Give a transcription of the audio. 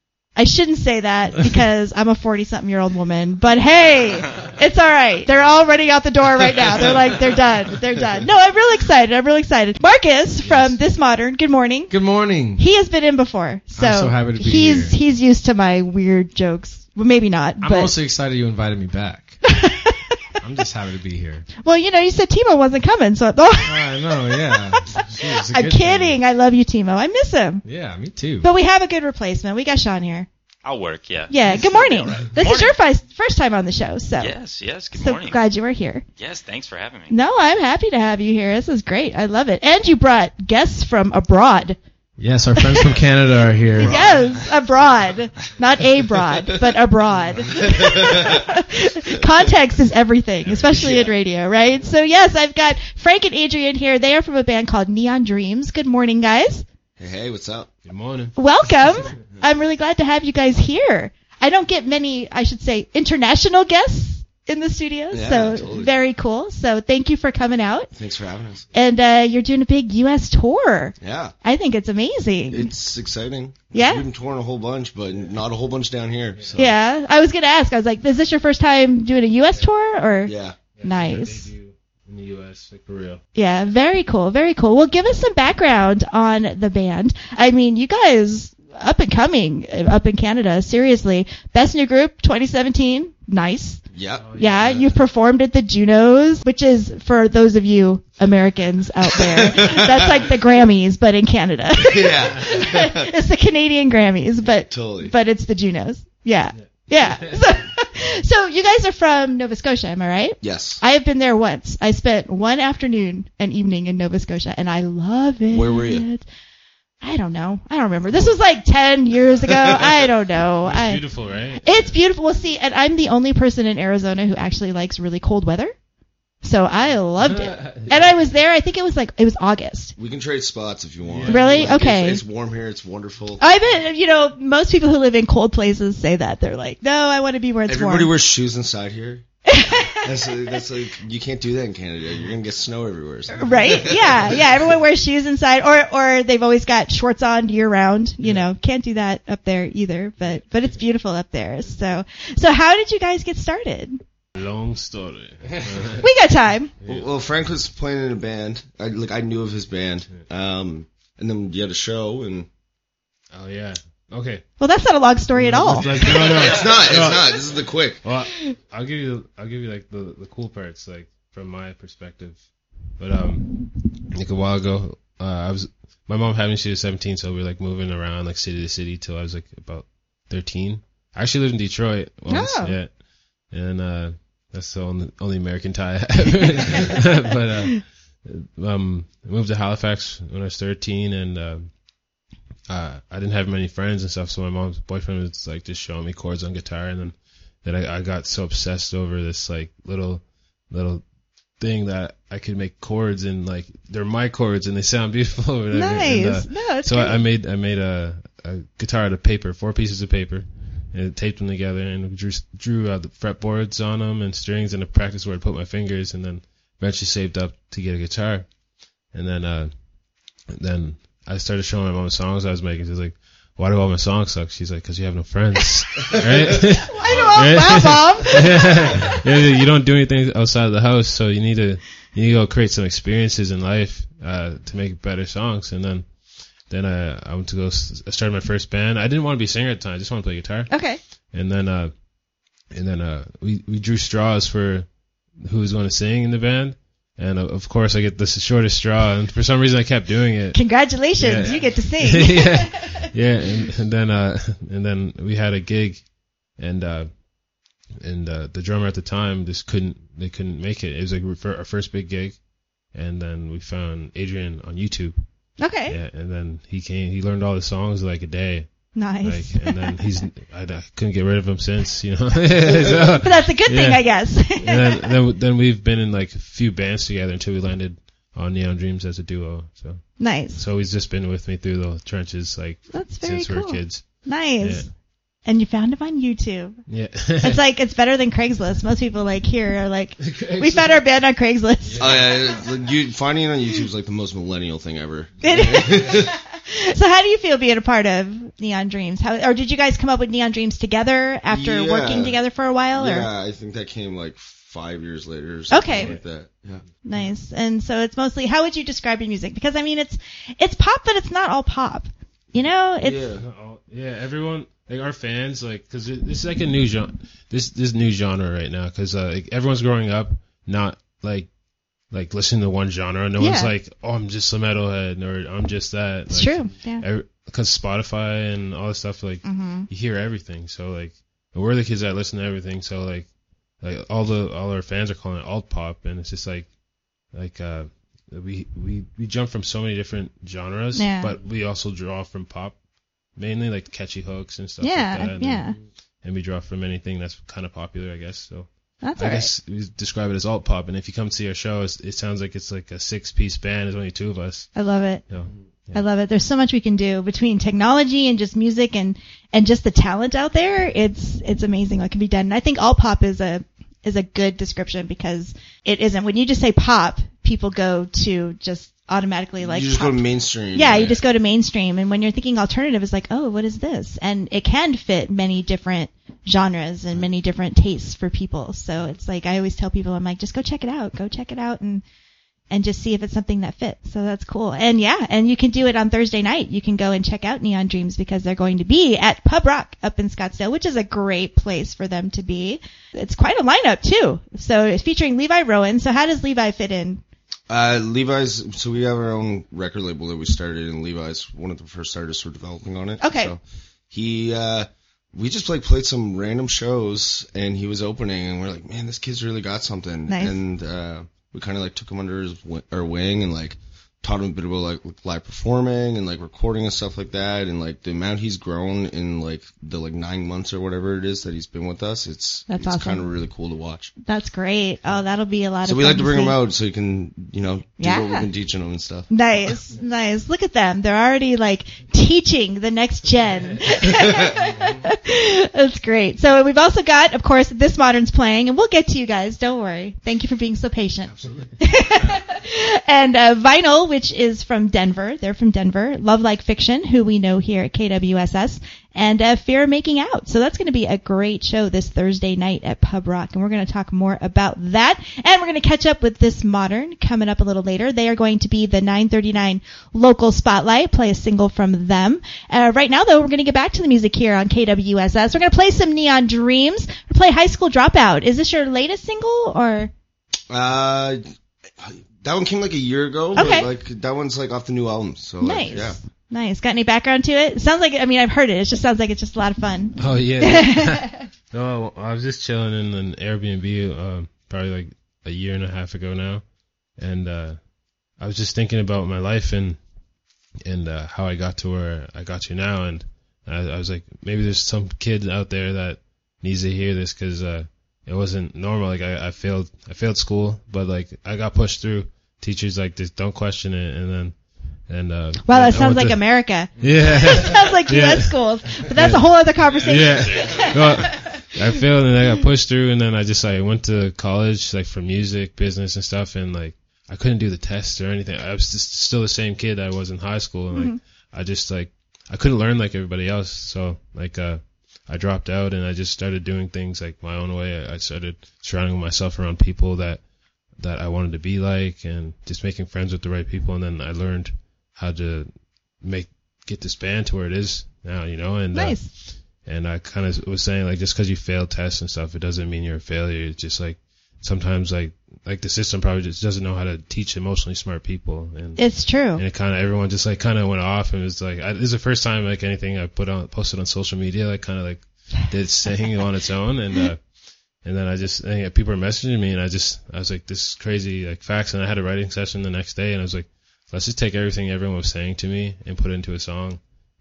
I shouldn't say that because I'm a 40 something year old woman, but hey, it's alright. They're all running out the door right now. They're like, they're done. They're done. No, I'm really excited. I'm really excited. Marcus from This Modern, good morning. Good morning. He has been in before, so, so happy to be he's here. he's used to my weird jokes. Well, maybe not, I'm but also excited you invited me back. I'm just happy to be here. well, you know, you said Timo wasn't coming, so I know, yeah. Jeez, it's a I'm kidding. thing. I love you, Timo. I miss him. Yeah, me too. But we have a good replacement. We got Sean here. I'll work, yeah. Yeah. Good morning. all right. This is your first first time on the show, so Yes, yes. Good so morning. glad you were here. Yes, thanks for having me. No, I'm happy to have you here. This is great. I love it. And you brought guests from abroad. Yes, our friends from Canada are here. Yes, abroad. Not abroad, but abroad. Context is everything, especially in radio, right? So yes, I've got Frank and Adrian here. They are from a band called Neon Dreams. Good morning, guys. Hey, hey, what's up? Good morning. Welcome. I'm really glad to have you guys here. I don't get many, I should say, international guests in the studio, Yeah, so totally. very cool. So thank you for coming out. Thanks for having us. And uh, you're doing a big U.S. tour. Yeah, I think it's amazing. it's exciting. Yeah? We've been touring a whole bunch, but not a whole bunch down here. So. yeah, I was gonna ask. I was like, is this your first time doing a U.S. tour or? Yeah. Nice. In the U.S., like for real. Yeah, very cool, very cool. Well, give us some background on the band. I mean, you guys up and coming uh, up in Canada. Seriously, best new group 2017. Nice. Oh, yeah. Yeah, you performed at the Junos, which is for those of you Americans out there. that's like the Grammys, but in Canada. Yeah. it's the Canadian Grammys, but Totally. but it's the Junos. Yeah. Yeah. So, so you guys are from Nova Scotia, am I right? yes. I have been there once. I spent one afternoon and evening in Nova Scotia, and I love it. Where were you? I don't know. I don't remember. This was like ten years ago. I don't know. I, Beautiful, right? it's beautiful. Well, see, and I'm the only person in Arizona who actually likes really cold weather. So I loved it. And I was there, I think it was like, it was August. We can trade spots if you want. Really? Like, Okay. It's, it's warm here. It's wonderful. I bet, you know, most people who live in cold places say that. They're like, no, I want to be where it's Everybody warm. Everybody wears shoes inside here. That's like, that's like you can't do that in Canada. You're gonna get snow everywhere. so. right? Yeah, yeah. Everyone wears shoes inside, or or they've always got shorts on year round. You know, can't do that up there either. But but it's beautiful up there. So so how did you guys get started? Long story. We got time. Well, well, Frank was playing in a band. I like I knew of his band. Um, and then you had a show, and oh yeah. Okay. Well, that's not a long story at all. Like, no, no. it's not. It's not. This is the quick. Well, I'll give you, I'll give you like the the cool parts, like from my perspective. But um, like a while ago, uh, I was my mom had me. She was 17, so we were like moving around like city to city till I was like about 13. I actually lived in Detroit once, Oh. yeah, and uh, that's the only, only American tie I have. but uh, um, I moved to Halifax when I was 13, and uh, uh, I didn't have many friends and stuff. So my mom's boyfriend was like just showing me chords on guitar, and then then I, I got so obsessed over this like little little thing that I could make chords and like they're my chords and they sound beautiful. Or whatever. Nice. And, uh, no, so. I, I made I made a, a guitar out of paper, four pieces of paper, and taped them together and drew drew uh, the fretboards on them and strings and a practice where I put my fingers and then eventually saved up to get a guitar, and then uh then I started showing my mom the songs I was making. She's like, "Why do all my songs suck?" She's like, "Cause you have no friends, right?" Why I know. Wow, mom. yeah, you don't do anything outside of the house, so you need to you need to go create some experiences in life uh, to make better songs. And then then I I went to go I started my first band. I didn't want to be a singer at the time. I just wanted to play guitar. Okay. And then uh and then uh we we drew straws for who was going to sing in the band. And uh, of course I get the shortest straw, and for some reason I kept doing it. Congratulations, Yeah. you get to sing. yeah, yeah, and, and then uh, and then we had a gig, and uh, and uh, the drummer at the time just couldn't they couldn't make it. It was like our our first big gig, and then we found Adrian on YouTube. Okay. Yeah, and then he came. He learned all the songs in like a day. Nice. Like, and then he's I, I couldn't get rid of him since. You know. So- but that's a good thing, I guess. and then, then then we've been in like a few bands together until we landed on Neon Dreams as a duo. So Nice. so he's just been with me through the trenches like That's very since we were kids. Nice. Yeah. And you found him on YouTube. Yeah. It's like it's better than Craigslist. Most people like here are like, we found our band on Craigslist. Oh yeah, like, you, finding it on YouTube is like the most millennial thing ever. so how do you feel being a part of Neon Dreams? How or did you guys come up with Neon Dreams together after Yeah. working together for a while? Or Yeah, I think that came like five years later. Or something Okay. like that. Yeah. nice. And so it's mostly how would you describe your music? Because I mean it's it's pop, but it's not all pop. You know, it's yeah. All- yeah, everyone like our fans like because it, it's like a new genre. This this new genre right now because uh, like, everyone's growing up not like like listening to one genre. No one's like, oh, I'm just a metalhead or I'm just that. it's like, true. Yeah. Because Spotify and all this stuff, like hmm you hear everything. So like we're the kids that listen to everything. So like like all the all our fans are calling it alt pop, and it's just like like uh we we we jump from so many different genres, Yeah. but we also draw from pop mainly like catchy hooks and stuff Yeah, like that. yeah. And, and we draw from anything that's kind of popular, I guess. So That's I right. guess we describe it as alt pop. And if you come see our show, it sounds like it's like a six piece band. There's only two of us. I love it. So I love it. There's so much we can do between technology and just music and and just the talent out there. It's it's amazing what can be done. And I think alt pop is a is a good description because it isn't. When you just say pop, people go to just automatically like you just pop. go mainstream. yeah, you just go to mainstream. And when you're thinking alternative, it's like, oh, what is this? And it can fit many different genres and many different tastes for people. So it's like I always tell people, I'm like, just go check it out. Go check it out and and just see if it's something that fits. So that's cool. And yeah, and you can do it on Thursday night. You can go and check out Neon Dreams because they're going to be at Pub Rock up in Scottsdale, which is a great place for them to be. It's quite a lineup too. So it's featuring Levi Rowan. So how does Levi fit in? Uh, Levi's. So we have our own record label that we started, and Levi's one of the first artists we're developing on it. Okay. So he, uh, we just like played some random shows, and he was opening, and we're like, man, this kid's really got something. Nice. And uh, we kind of like took him under his wi- our wing and like taught him a bit about like live performing and like recording and stuff like that, and like the amount he's grown in like the like nine months or whatever it is that he's been with us. It's That's it's awesome. kind of really cool to watch. That's great. Oh, that'll be a lot So of we like to bring him out so he can you know do Yeah. what we've been teaching him and stuff. Nice, nice. Look at them. They're already like teaching the next gen. That's great. So we've also got, of course, This Modern's playing, and we'll get to you guys. Don't worry. Thank you for being so patient. Absolutely. and uh, Vinyl, which is from Denver. They're from Denver. Love Like Fiction, who we know here at KWSS. And uh, Fear Making Out. So that's going to be a great show this Thursday night at Pub Rock. And we're going to talk more about that. And we're going to catch up with This Modern coming up a little later. They are going to be the 939 local spotlight, play a single from them. Uh, right now, though, we're going to get back to the music here on KWSS. We're going to play some Neon Dreams. We're play High School Dropout. Is this your latest single or? Uh, that one came like a year ago. Okay. But, like that one's like off the new album. So like, Nice. yeah. Nice. Got any background to it? It sounds like, I mean, I've heard it. It just sounds like it's just a lot of fun. Oh yeah. no, I was just chilling in an Airbnb, um, probably like a year and a half ago now, and uh, I was just thinking about my life and and uh, how I got to where I got to now, and I, I was like, maybe there's some kid out there that needs to hear this because uh, it wasn't normal. Like I, I failed, I failed school, but like I got pushed through. Teachers like just don't question it, and then and uh, Wow, that sounds like to- America. Yeah. sounds like Yeah. U.S. schools, but that's a whole other conversation. Yeah. Well, I failed and I got pushed through, and then I just like went to college, like for music, business, and stuff, and like I couldn't do the test or anything. I was just still the same kid I was in high school, and like I just like I couldn't learn like everybody else. So like uh, I dropped out, and I just started doing things like my own way. I started surrounding myself around people that that I wanted to be like, and just making friends with the right people, and then I learned how to make get this band to where it is now, you know, and uh, Nice. and I kind of was saying like just because you fail tests and stuff, it doesn't mean you're a failure. It's just like sometimes like like the system probably just doesn't know how to teach emotionally smart people, and It's true. and it kind of everyone just like kind of went off and was like I, this is the first time like anything I put on posted on social media like kind of like did its thing on its own and uh and then I just and, yeah, people were messaging me and I just I was like this is crazy like facts and I had a writing session the next day and I was like let's just take everything everyone was saying to me and put it into a song